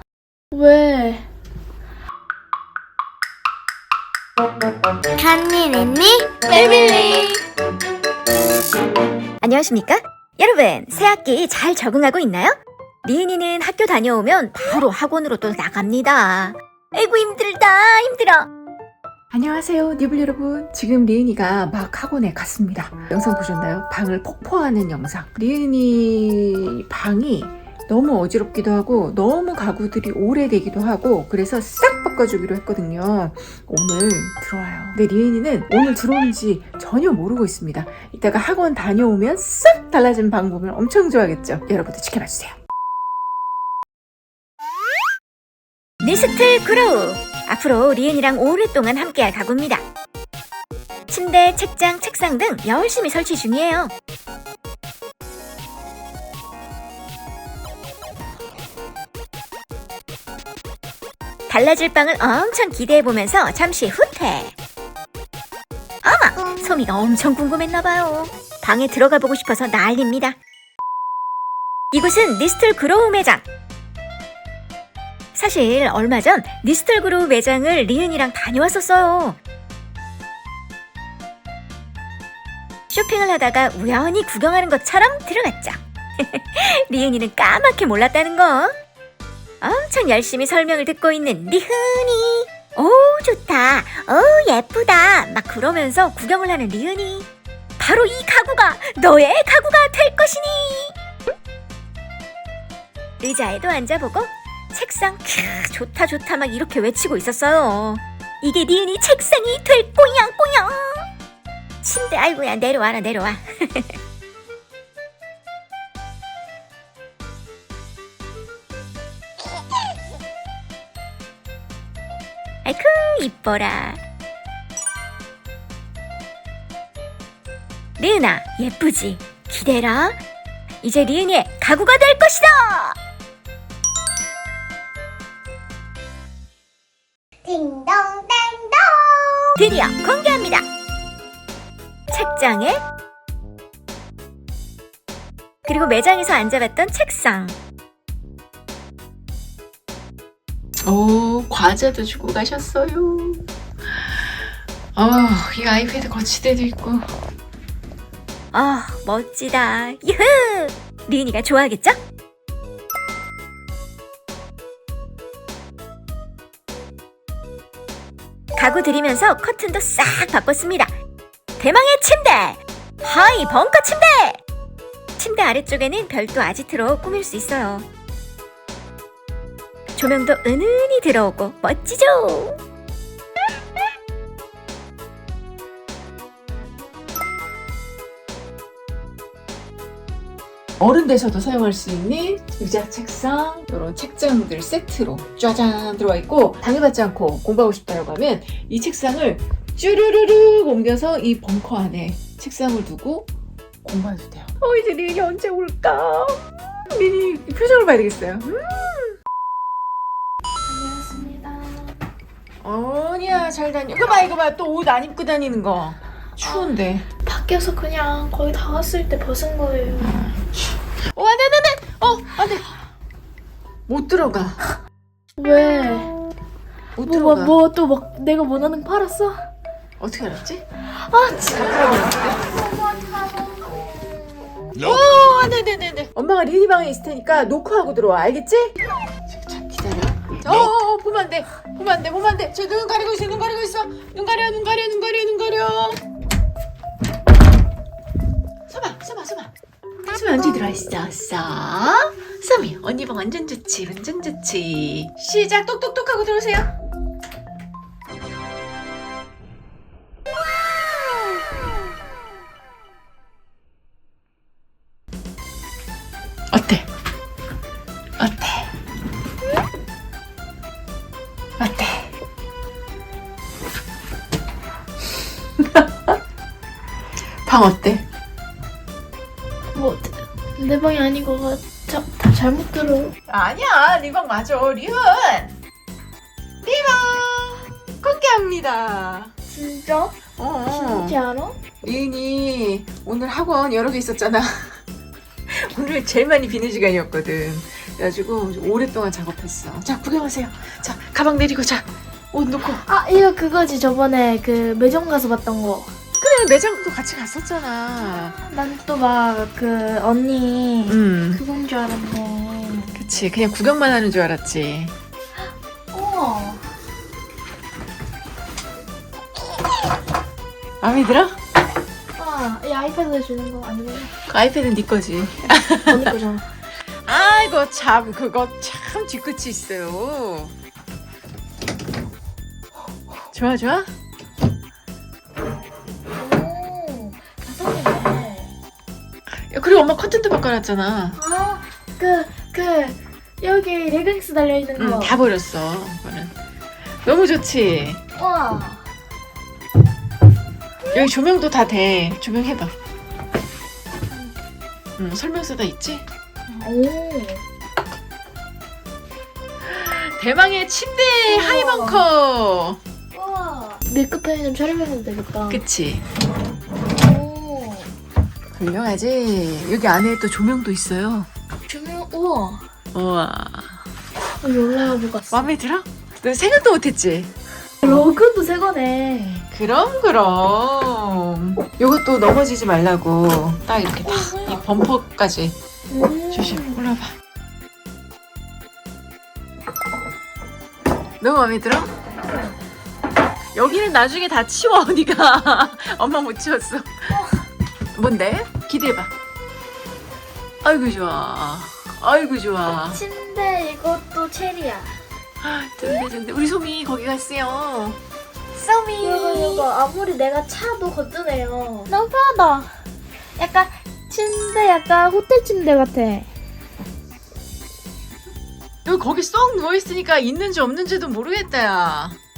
왜? 간니 랜니 패밀리. 안녕하십니까? 여러분, 새학기 잘 적응하고 있나요? 리은이는 학교 다녀오면 바로 학원으로 또 나갑니다. 아이고, 힘들다, 힘들어. 안녕하세요, 니블 여러분. 지금 리은이가 막 학원에 갔습니다. 영상 보셨나요? 방을 폭포하는 영상. 리은이 방이 너무 어지럽기도 하고 너무 가구들이 오래되기도 하고 그래서 싹 바꿔주기로 했거든요. 오늘 들어와요. 근데 리은이는 오늘 들어오는지 전혀 모르고 있습니다. 이따가 학원 다녀오면 싹 달라진 방 보면 엄청 좋아하겠죠? 여러분도 지켜봐주세요. 니스틀 그로우. 앞으로 리은이랑 오랫동안 함께할 가구입니다. 침대, 책장, 책상 등 열심히 설치 중이에요. 달라질 방을 엄청 기대해보면서 잠시 후퇴. 어머! 소미가 엄청 궁금했나봐요. 방에 들어가 보고 싶어서 난립니다. 이곳은 니스틀 그로우 매장. 사실 얼마 전 니스틀 그로우 매장을 리은이랑 다녀왔었어요. 쇼핑을 하다가 우연히 구경하는 것처럼 들어갔죠. 리은이는 까맣게 몰랐다는 거. 엄청 열심히 설명을 듣고 있는 리은이. 오, 좋다. 오, 예쁘다. 막 그러면서 구경을 하는 리은이. 바로 이 가구가 너의 가구가 될 것이니. 의자에도 앉아보고 책상 캬, 좋다 좋다 막 이렇게 외치고 있었어요. 이게 니은이 책상이 될 거야 거야. 침대 아이고야 내려와라 내려와. 아이쿠 이뻐라. 리은아 예쁘지? 기대라. 이제 리은이의 가구가 될 것이다. 딩동댕동 드디어 공개합니다. 책장에 그리고 매장에서 앉아봤던 책상 오, 과자도 주고 가셨어요. 아, 이 아이패드 거치대도 있고. 아 멋지다 유후 리은이가 좋아하겠죠? 가구 들이면서 커튼도 싹 바꿨습니다 대망의 침대 하이 벙커 침대 침대 아래쪽에는 별도 아지트로 꾸밀 수 있어요 조명도 은은히 들어오고 멋지죠? 어른 돼서도 사용할 수 있는 의자, 책상, 이런 책장들 세트로 짜잔 들어와 있고 당해받지 않고 공부하고 싶다고 하면 이 책상을 쭈르르르 옮겨서 이 벙커 안에 책상을 두고 공부해도 돼요. 어 이제 리은이 언제 올까? 미니 표정을 봐야 되겠어요. 음. 어니야 잘 다녀. 이거 봐 이거 봐 또 옷 안 입고 다니는 거. 추운데. 밖에서 그냥 거의 다 왔을 때 벗은 거예요. 어 안돼 안돼 안돼. 어 안돼. 못 들어가. 왜? 못 뭐, 들어가. 뭐, 또 막 내가 원하는 거 팔았어? 어떻게 알았지? 아, 진짜. 오, 안 돼, 안 돼, 안 돼, 안 돼. 엄마가 리니 방에 있을 테니까 노크하고 들어와, 알겠지? 돼. 보면 안 돼, 보면 안 돼. 저눈 가리고 있어, 눈 가리고 있어. 눈 가려, 눈 가려, 눈 가려, 눈 가려. 서봐, 서봐, 서봐. 소미 언제 들어왔었어? 소미, 언니 방 완전 좋지, 완전 좋지. 시작, 똑똑똑 하고 들어오세요. 방 어때? 뭐, 내 방이 아니고, 자, 다 잘못 들어. 아니야, 리방 맞아, 리은. 리방 공개합니다. 진짜? 어. 진짜로? 리은이 오늘 학원 여러 개 있었잖아. 오늘 제일 많이 비는 시간이었거든. 그래가지고 오랫동안 작업했어. 자 구경하세요. 자 가방 내리고 자 옷 놓고. 아 이거 그거지 저번에 그 매점 가서 봤던 거. 그래 매장도 같이 갔었잖아. 난 또 막 그 언니 음, 그건 줄 알았네. 그치. 그냥 구경만 하는 줄 알았지. 우와. 마음에 들어? 아, 이 아이패드 주는 거 아니면 그 아이패드는 네 거지. 언니 거잖아. 아이고 참 그거 참 뒤끝이 있어요. 좋아 좋아? 엄마 컨텐츠 바꿔놨잖아. 아, 그, 그, 여기 레깅스 달려있는 응, 거. 다 버렸어. 이거는 너무 좋지. 와. 여기 조명도 다 돼. 조명 해봐. 응, 설명서 다 있지? 오. 대망의 침대 우와. 하이벙커. 와. 밀크 편의점 촬영해도 되겠다. 그치? 오. 훌륭하지. 여기 안에 또 조명도 있어요. 조명, 우와. 우와. 올라가 보고 왔어. 마음에 들어? 너 생각도 못했지? 로그도 새 거네. 그럼 그럼. 요것도 넘어지지 말라고 딱 이렇게 딱 이 범퍼까지 음. 조심 올라봐. 너무 마음에 들어? 여기는 나중에 다 치워 네가 엄마 못 치웠어. 뭔데? 기대해봐. 아이고 좋아. 아이고 좋아. 침대 이것도 체리야. 좋은데 좋은데 우리 소미 거기 갔어요. 썸이. 이거 이거 아무리 내가 차도 거뜬해요. 너무 편하다. 약간 침대 약간 호텔 침대 같아. 여기 거기 쏙 누워 있으니까 있는지 없는지도 모르겠다 야